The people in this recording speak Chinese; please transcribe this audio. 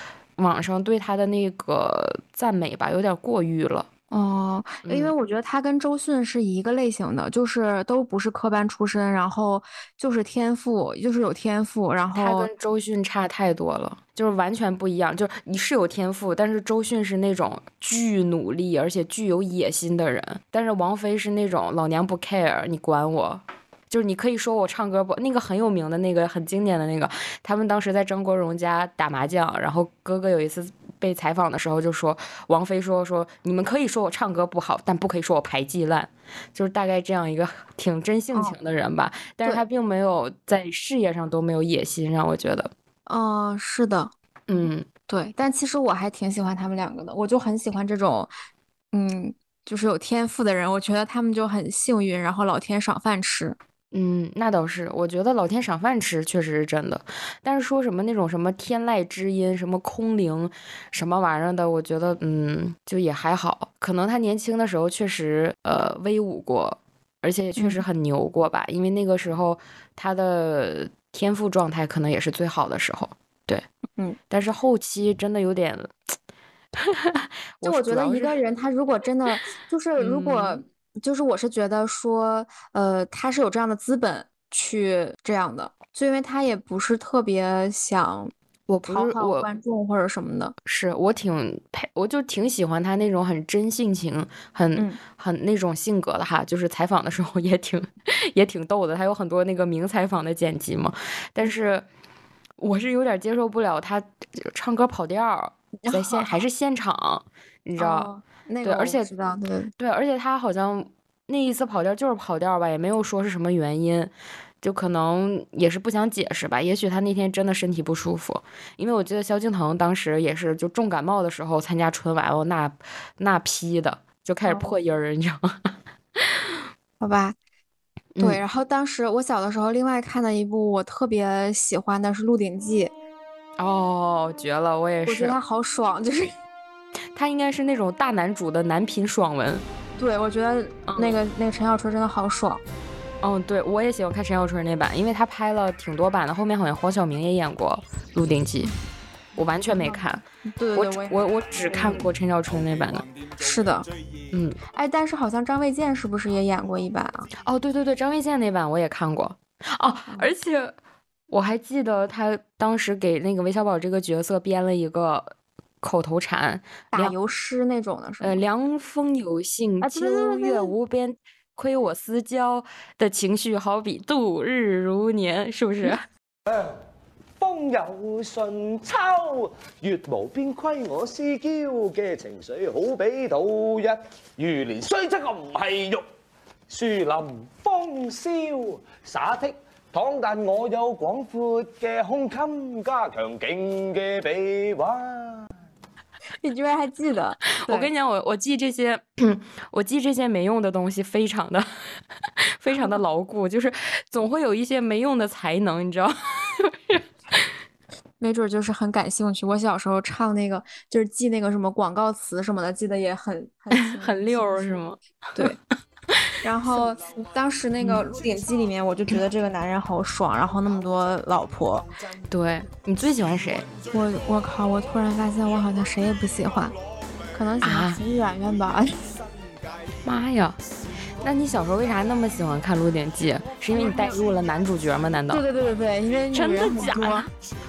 网上对他的那个赞美吧，有点过于了。哦，因为嗯我觉得他跟周迅是一个类型的，就是都不是科班出身，然后就是天赋，就是有天赋，然他后跟周迅差太多了，就是完全不一样。就是你是有天赋，但是周迅是那种巨努力而且具有野心的人，但是王菲是那种老娘不 care，你管我。就是你可以说我唱歌不，那个很有名的那个很经典的那个，他们当时在张国荣家打麻将，然后哥哥有一次被采访的时候就说，王菲说说你们可以说我唱歌不好，但不可以说我排技烂，就是大概这样一个挺真性哦情的人吧。但是对他并没有在事业上都没有野心，让我觉得，嗯、呃是的。嗯，对，但其实我还挺喜欢他们两个的，我就很喜欢这种，嗯，就是有天赋的人，我觉得他们就很幸运，然后老天赏饭吃。嗯，那倒是，我觉得老天赏饭吃确实是真的，但是说什么那种什么天籁之音、什么空灵、什么玩意儿的，我觉得嗯，就也还好。可能他年轻的时候确实呃威武过，而且也确实嗯很牛过吧，因为那个时候他的天赋状态可能也是最好的时候。对，嗯，但是后期真的有点， 就我我主觉得要一是个人他如果真 的就是如果嗯就是我是觉得说，呃，他是有这样的资本去这样的，就因为他也不是特别想我不讨是好我观众或者什么的。是我挺佩，我就挺喜欢他那种很真性情、很、嗯很那种性格的哈。就是采访的时候 也挺也挺逗的，他有很多那个名采访的剪辑嘛。但是我是有点接受不了他唱歌跑调儿，在现还是现场，你知道？哦，那对个而我且知道，对，对，而且他好像那一次跑调就是跑调吧，也没有说是什么原因，就可能也是不想解释吧。也许他那天真的身体不舒服，因为我记得萧敬腾当时也是就重感冒的时候参加春晚，哦，那那批的就开始哦破音儿，你知道吗？ 好吧。对，嗯然后当时我小的时候，另外看的一部我特别喜欢的是《鹿鼎记》，哦，绝了，我也我觉是得，它好爽，就是他应该是那种大男主的男频爽文。对我觉得那个那个陈小春真的好爽。嗯，对，我也喜欢看陈小春那版，因为他拍了挺多版的，后面好像黄晓明也演过《鹿鼎记》，我完全没看，对我对只对，我我我只看过陈小春那版的。是的，嗯，哎，但是好像张卫健是不是也演过一版啊？哦，对对对，张卫健那版我也看过。哦，嗯而且我还记得他当时给那个韦小宝这个角色编了一个口头禅，打梁油诗那种的是呃，吗？凉风有信，嗯啊对对对秋对对月无边，亏我思 娇的情绪好比度日如年，是不是？風又順秋，月無邊虧我思嬌嘅情緒好比賭一如連雖則我唔係肉，樹林風蕭灑剔。倘但我有廣闊嘅胸襟，加強勁嘅臂彎。你居然还记得？ 我跟你讲，我我记这些， 我记这些没用的东西，非常的 非常的牢固，就是总会有一些没用的才能，你知道？没准儿就是很感兴趣。我小时候唱那个，就是记那个什么广告词什么的，记得也很很 清很溜儿清是楚吗？ 对。然后当时那嗯个《鹿鼎记》里面，我就觉得这个男人好爽，然后那么多老婆，嗯对你最喜欢谁？我我靠！我突然发现我好像谁也不喜欢，可能喜欢啊秦媛媛吧。妈呀！那你小时候为啥那么喜欢看《鹿鼎记》？是因为你代入了男主角吗？难道对？对对对对，因为女真的人很假多的